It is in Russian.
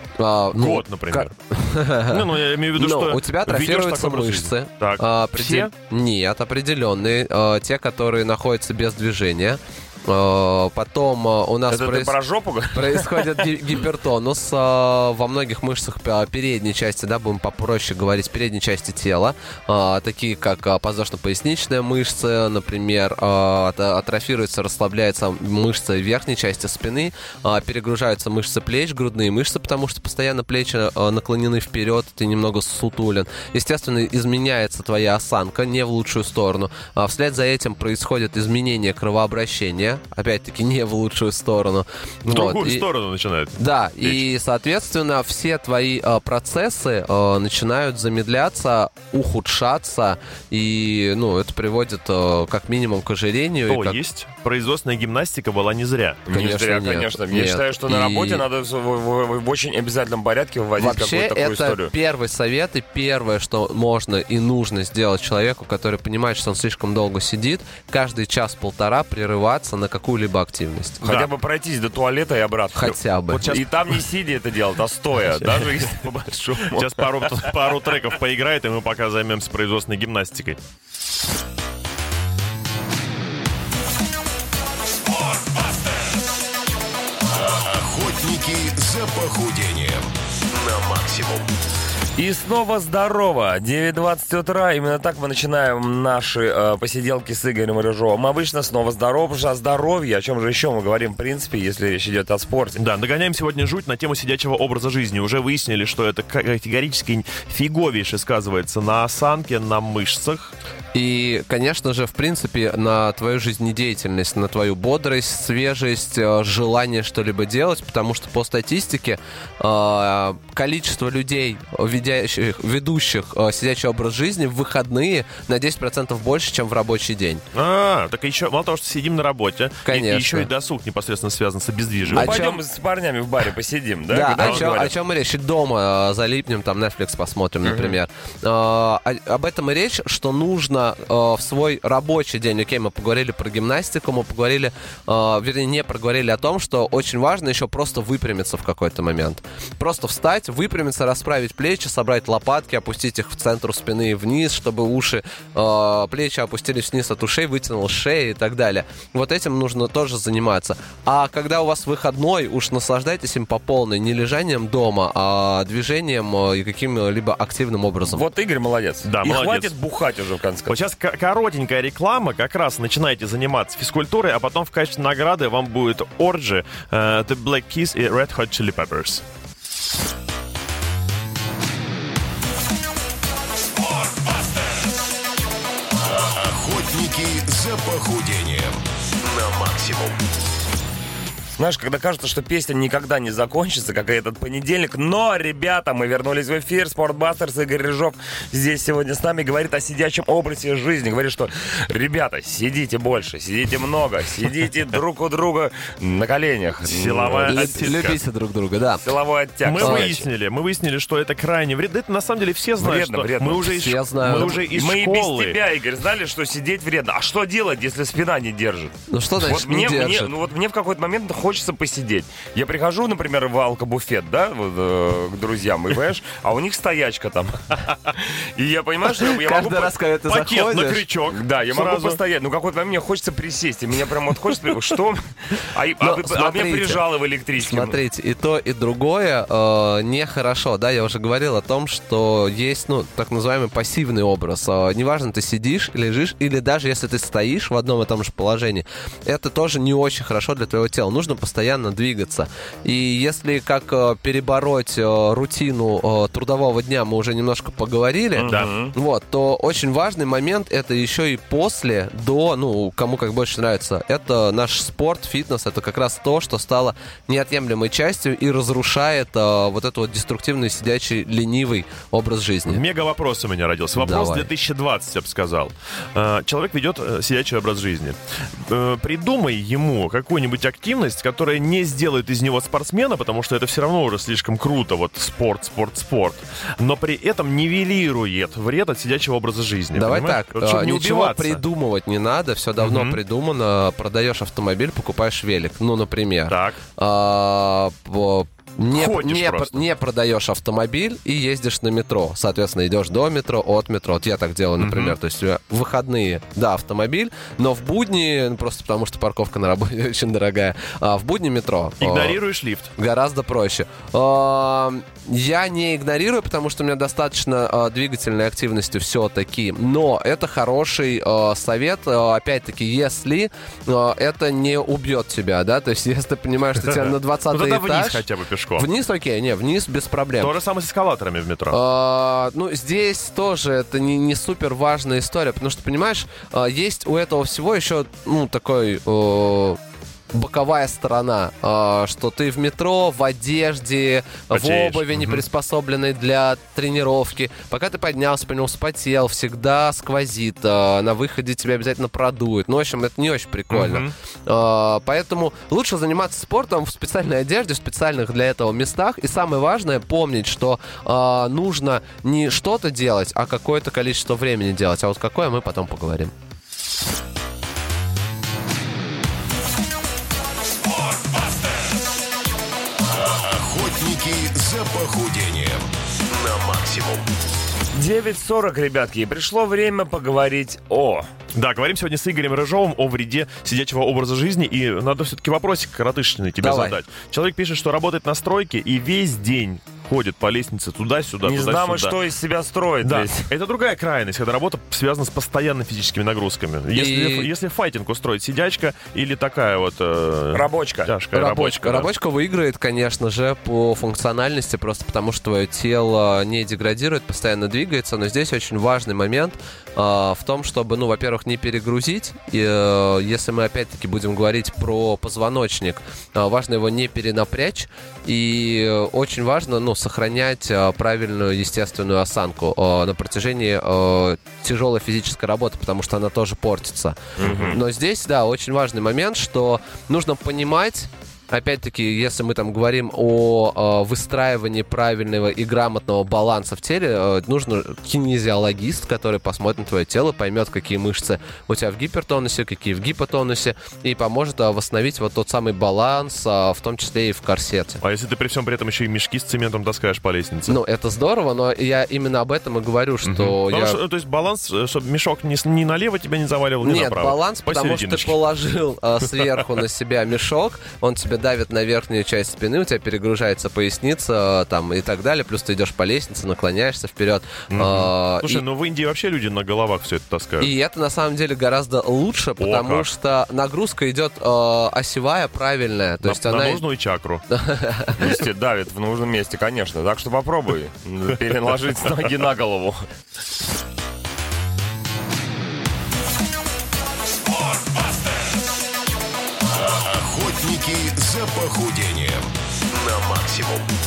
А, ну, Год, например. Ну, ну, я имею в виду, Но что у тебя атрофируются мышцы. Так, А, все? Нет, определенные. а, те, которые находятся без движения. А, потом а, у нас Это проис- про жопу? происходит ги- гипертонус а, во многих мышцах передней части, да, будем попроще говорить, передней части тела, такие как подвздошно-поясничная мышца, например, ат- атрофируется, расслабляется мышца верхней части спины, перегружаются мышцы плеч, грудные мышцы, потому что постоянно плечи наклонены вперед, ты немного сутулен. Естественно, изменяется твоя осанка не в лучшую сторону. Вслед за этим происходит изменение кровообращения, опять-таки не в лучшую сторону. В Вот, другую и- сторону начинает. да, и, соответственно, все твои э, процессы э, начинают замедляться, ухудшаться, и, ну, это приводит э, как минимум к ожирению. То как- есть производственная гимнастика была не зря. Не Конечно, зря, нет. конечно. Я Нет. считаю, что на И- работе надо в, в- в очень обязательном порядке вводить Вообще, какую-то такую это историю. первый совет и первое, что можно и нужно сделать человеку, который понимает, что он слишком долго сидит, каждый час-полтора прерываться на какую-либо активность. Хотя Да. бы пройтись до туалета и обратно. Хотя бы. Вот сейчас- И там не сидя это делать, а стоя, даже если по большому. Сейчас пару, пару треков поиграет, и мы пока займемся производственной гимнастикой. Охотники за похудением на максимум. И снова здорово. 9.20 утра. Именно так мы начинаем наши э, посиделки с Игорем Рыжовым. Обычно снова здорово, потому что о здоровье, о чем же еще мы говорим, в принципе, если речь идет о спорте. Да, догоняем сегодня жуть на тему сидячего образа жизни. Уже выяснили, что это категорически фиговейше сказывается на осанке, на мышцах. И, конечно же, в принципе, на твою жизнедеятельность, на твою бодрость, свежесть, э, желание что-либо делать, потому что по статистике э, количество людей, ведящих, ведущих э, сидячий образ жизни в выходные на 10% больше, чем в рабочий день. А, так еще, мало того, что сидим на работе, и- Конечно. еще и досуг непосредственно связан с обездвиживанием. Ну, О пойдем чем- с парнями в баре посидим, да? Да, когда о чем, о чем мы речь? И дома э, залипнем, там Netflix посмотрим, например. Э, о- об этом и речь, что нужно э, в свой рабочий день, окей, мы поговорили про гимнастику, мы поговорили, э, вернее, не проговорили о том, что очень важно еще просто выпрямиться в какой-то момент. Просто встать, выпрямиться, расправить плечи, собрать лопатки, опустить их в центр спины и вниз, чтобы уши, э, плечи опустились вниз от ушей, вытянул шею и так далее. Вот этим нужно тоже заниматься. А когда у вас выходной, уж наслаждайтесь им по полной, не лежанием дома, а движением э, и каким-либо активным образом. Вот Игорь молодец. Да, И молодец. хватит бухать уже в конце Вот концов. сейчас ко- коротенькая реклама, как раз начинаете заниматься физкультурой, а потом в качестве награды вам будет Орджи, э, The Black Keys и Red Hot Chili Peppers. На максимум. Знаешь, когда кажется, что песня никогда не закончится, как и этот понедельник. Но, ребята, мы вернулись в эфир. Спортбастерс Игорь Рыжов здесь сегодня с нами говорит о сидячем образе жизни. Говорит, что, ребята, сидите больше, сидите много, сидите друг у друга на коленях. Силовая. Любите друг друга, да. Силовой оттяг. Мы выяснили, мы выяснили, что это крайне вредно. Это на самом деле все знают, Вредно, что вредно. мы уже из, Все знают. мы уже из Мы и без школы. тебя, Игорь, знали, что сидеть вредно. А что делать, если спина не держит? Ну что значит Вот мне, не мне- держит? ну вот мне в какой-то момент хочется посидеть. Я прихожу, например, в алкобуфет, да, вот, э, к друзьям, и понимаешь, а у них стоячка там. И я понимаю, что я могу... Каждый раз, когда ты Пакет на крючок. Да, я могу постоять, но какой-то момент мне хочется присесть, и меня прям вот хочется... Что? А, а а меня прижало в электричке. Смотрите, и то, и другое э, нехорошо. Да, я уже говорил о том, что есть, ну, так называемый пассивный образ. Э, неважно, ты сидишь, лежишь, или даже если ты стоишь в одном и том же положении, это тоже не очень хорошо для твоего тела. Нужно постоянно двигаться. И если как э, перебороть э, рутину э, трудового дня, мы уже немножко поговорили. Да. Вот, то очень важный момент это еще и после, до, ну, кому как больше нравится. Это наш спорт, фитнес, это как раз то, что стало неотъемлемой частью и разрушает вот этот вот деструктивный, сидячий, ленивый образ жизни. Мега вопрос у меня родился. Вопрос Давай. 2020, я бы сказал. Человек ведет сидячий образ жизни. Придумай ему какую-нибудь активность, которая не сделает из него спортсмена, потому что это все равно уже слишком круто. Вот спорт, спорт, спорт. Но при этом нивелирует вред от сидячего образа жизни. Давай понимаешь? так, Вот э, не ничего убиваться. придумывать не надо, все давно Мгм. придумано. Продаешь автомобиль, покупаешь велик. Ну, например. Так. А, по- не, Ходишь не, просто. не продаешь автомобиль и ездишь на метро. Соответственно, идешь до метро, от метро. Вот я так делаю, например. То есть у тебя в выходные, да, автомобиль, но в будни, ну, просто потому что парковка на работе очень дорогая, а в будни метро. А, Игнорируешь лифт. Гораздо проще. А, Я не игнорирую, потому что у меня достаточно а, двигательной активности все-таки. Но это хороший а, совет. Опять-таки, если а, это не убьет тебя, да, то есть если ты понимаешь, что тебе на 20 Ну этаж... хотя бы пешком. Вниз, окей, не, вниз без проблем. То же самое с эскалаторами в метро. А, ну, здесь тоже это не, не супер важная история, потому что, понимаешь, а, есть у этого всего еще, ну, такой... э, боковая сторона, а, что ты в метро, в одежде, Потеешь. в обуви, не приспособленной для тренировки. Пока ты поднялся, понял, вспотел, всегда сквозит, а, на выходе тебя обязательно продует. Ну, в общем, это не очень прикольно. А, Поэтому лучше заниматься спортом в специальной одежде, в специальных для этого местах. И самое важное помнить, что нужно не что-то делать, а какое-то количество времени делать. А вот какое мы потом поговорим. Максимум. 9.40, ребятки, и пришло время поговорить о... Да, говорим сегодня с Игорем Рыжовым о вреде сидячего образа жизни. И надо все-таки вопросик коротышный тебе Давай. задать. Человек пишет, что работает на стройке и весь день ходит по лестнице туда-сюда, Не туда-сюда. знамо, что из себя строит Да, весь. это другая крайность, когда работа связана с постоянными физическими нагрузками. Если, И- если файтинг устроить сидячка или такая вот... э, Рабочка. Тяжкая Рабочка. рабочка. да. Рабочка выиграет, конечно же, по функциональности, просто потому что твое тело не деградирует, постоянно двигается. Но здесь очень важный момент в том, чтобы, ну, во-первых, не перегрузить. И, э, если мы опять-таки будем говорить про позвоночник, э, важно его не перенапрячь. И очень важно, ну, сохранять э, правильную естественную осанку э, на протяжении э, тяжелой физической работы, потому что она тоже портится. Но здесь, да, очень важный момент, что нужно понимать, Опять-таки, если мы там говорим о э, выстраивании правильного и грамотного баланса в теле, э, нужен кинезиологист, который посмотрит на твое тело, поймет, какие мышцы у тебя в гипертонусе, какие в гипотонусе, и поможет э, восстановить вот тот самый баланс, э, в том числе и в корсете. А если ты при всем при этом еще и мешки с цементом таскаешь по лестнице? Ну, это здорово, но я именно об этом и говорю, что Потому я... что, то есть баланс, э, чтобы мешок не, ни налево тебя не заваливал, ни Нет, направо. баланс, потому что ты положил э, сверху на себя мешок, он тебе давит на верхнюю часть спины, у тебя перегружается поясница там и так далее, плюс ты идешь по лестнице, наклоняешься вперед. э, Слушай, и- ну в Индии вообще люди на головах все это таскают. и это на самом деле гораздо лучше, потому как. что нагрузка идет э, осевая, правильная. То на, есть на она. нужную чакру. Если давит в нужном месте, конечно. Так что попробуй переложить ноги на голову. Охотники за похудением на максимум.